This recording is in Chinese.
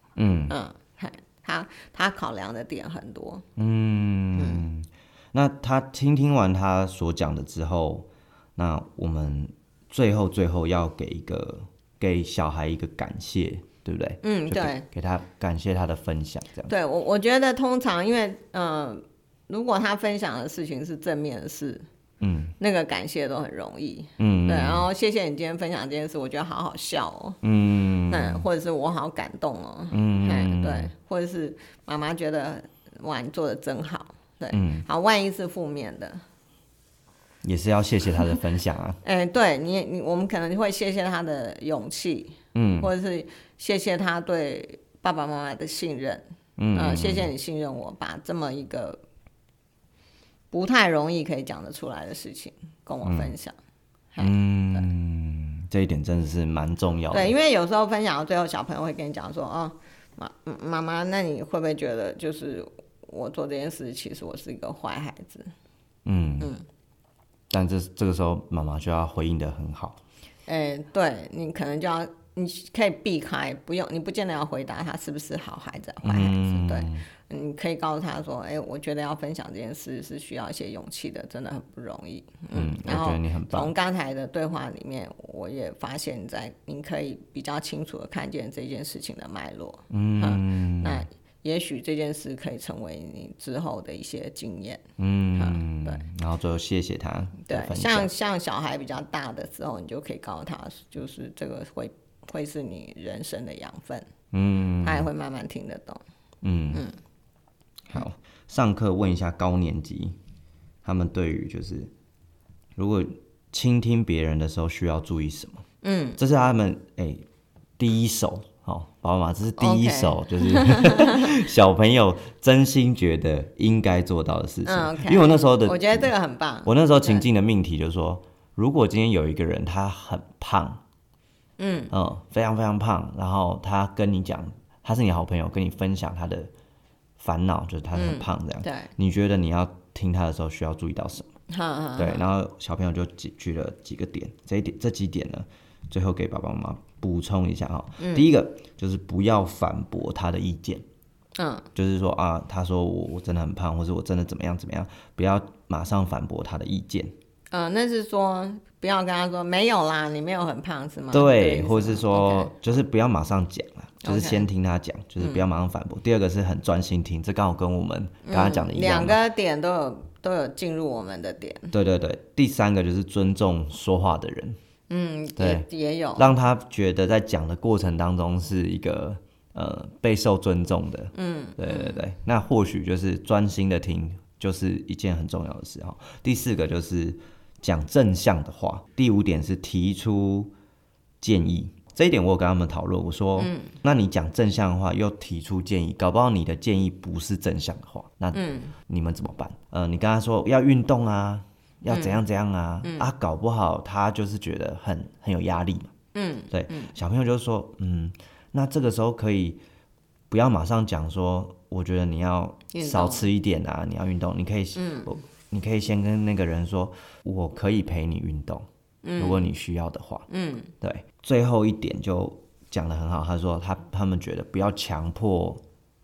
嗯嗯，嘿他他考量的点很多，嗯。那他听听完他所讲的之后，那我们最后最后要给一个给小孩一个感谢，对不对？嗯，就给对，给他感谢他的分享，这样。对我我觉得通常因为嗯、呃如果他分享的事情是正面的事，嗯那个感谢都很容易，嗯对，然后谢谢你今天分享这件事，我觉得好好笑哦，嗯嗯，或者是我好感动哦，嗯，嗯对，或者是妈妈觉得哇你做的真好，对，嗯，好，万一是负面的，也是要谢谢他的分享啊。哎、对你，你我们可能会谢谢他的勇气，嗯或者是谢谢他对爸爸妈妈的信任，嗯呃谢谢你信任我，把这么一个不太容易可以讲得出来的事情跟我分享。嗯，这一点真的是蛮重要对，的。因为有时候分享到最后，小朋友会跟你讲说，哦，妈嗯妈妈，那你会不会觉得就是我做这件事，其实我是一个坏孩子？嗯但这这个时候妈妈就要回应的很好。哎、对你可能就要，你可以避开，不用，你不见得要回答他是不是好孩子、坏孩子，对，嗯嗯你可以告诉他说，哎、我觉得要分享这件事是需要一些勇气的，真的很不容易。嗯，我然后觉得你很棒。从刚才的对话里面，我也发现在你可以比较清楚的看见这件事情的脉络，嗯那也许这件事可以成为你之后的一些经验。嗯，对。然后最后谢谢他对的，分享像。像小孩比较大的时候，你就可以告诉他，就是这个会会是你人生的养分，嗯他也会慢慢听得懂。嗯，好，上课问一下高年级，他们对于就是如果倾听别人的时候需要注意什么？嗯，这是他们哎、第一手。好，宝马，这是第一 OK 手就是 小朋友真心觉得应该做到的事情。嗯，OK 因为我那时候的我觉得这个很棒。我那时候情境的命题就是说，如果今天有一个人他很胖，嗯非常非常胖，然后他跟你讲他是你好朋友，跟你分享他的烦恼，就是他很胖这样，对，你觉得你要听他的时候需要注意到什么？哈哈，对，然后小朋友就举举了几个点，这一点这几点呢，最后给爸爸妈妈补充一下哈、第一个就是不要反驳他的意见。嗯就是说啊，他说我我真的很胖，或者我真的怎么样怎么样，不要马上反驳他的意见。呃，那是说不要跟他说没有啦，你没有很胖嗯是吗？对，吗或者是说 OK 就是不要马上讲啊，就是 OK 嗯先听他讲，就是不要马上反驳。第二个是很专心听，这刚好跟我们刚刚讲的嗯一样嘛。两个点都有都有进入我们的点，对对对，第三个就是尊重说话的人，嗯，对也也有，让他觉得在讲的过程当中是一个呃备受尊重的。嗯，对对对，那或许就是专心的听，就是一件很重要的事哈。第四个就是讲正向的话，第五点是提出建议。这一点我有跟他们讨论，我说，那你讲正向的话，又提出建议，搞不好你的建议不是正向的话，那嗯你们怎么办？呃，你跟他说要运动啊，要怎样怎样啊，啊，搞不好他就是觉得很很有压力嘛。嗯，对，小朋友就说，嗯，那这个时候可以不要马上讲说，我觉得你要运动少吃一点啊，你要运动，你可以，嗯，你可以先跟那个人说，我可以陪你运动，如果你需要的话。嗯对，最后一点就讲的很好，他说他他们觉得不要强迫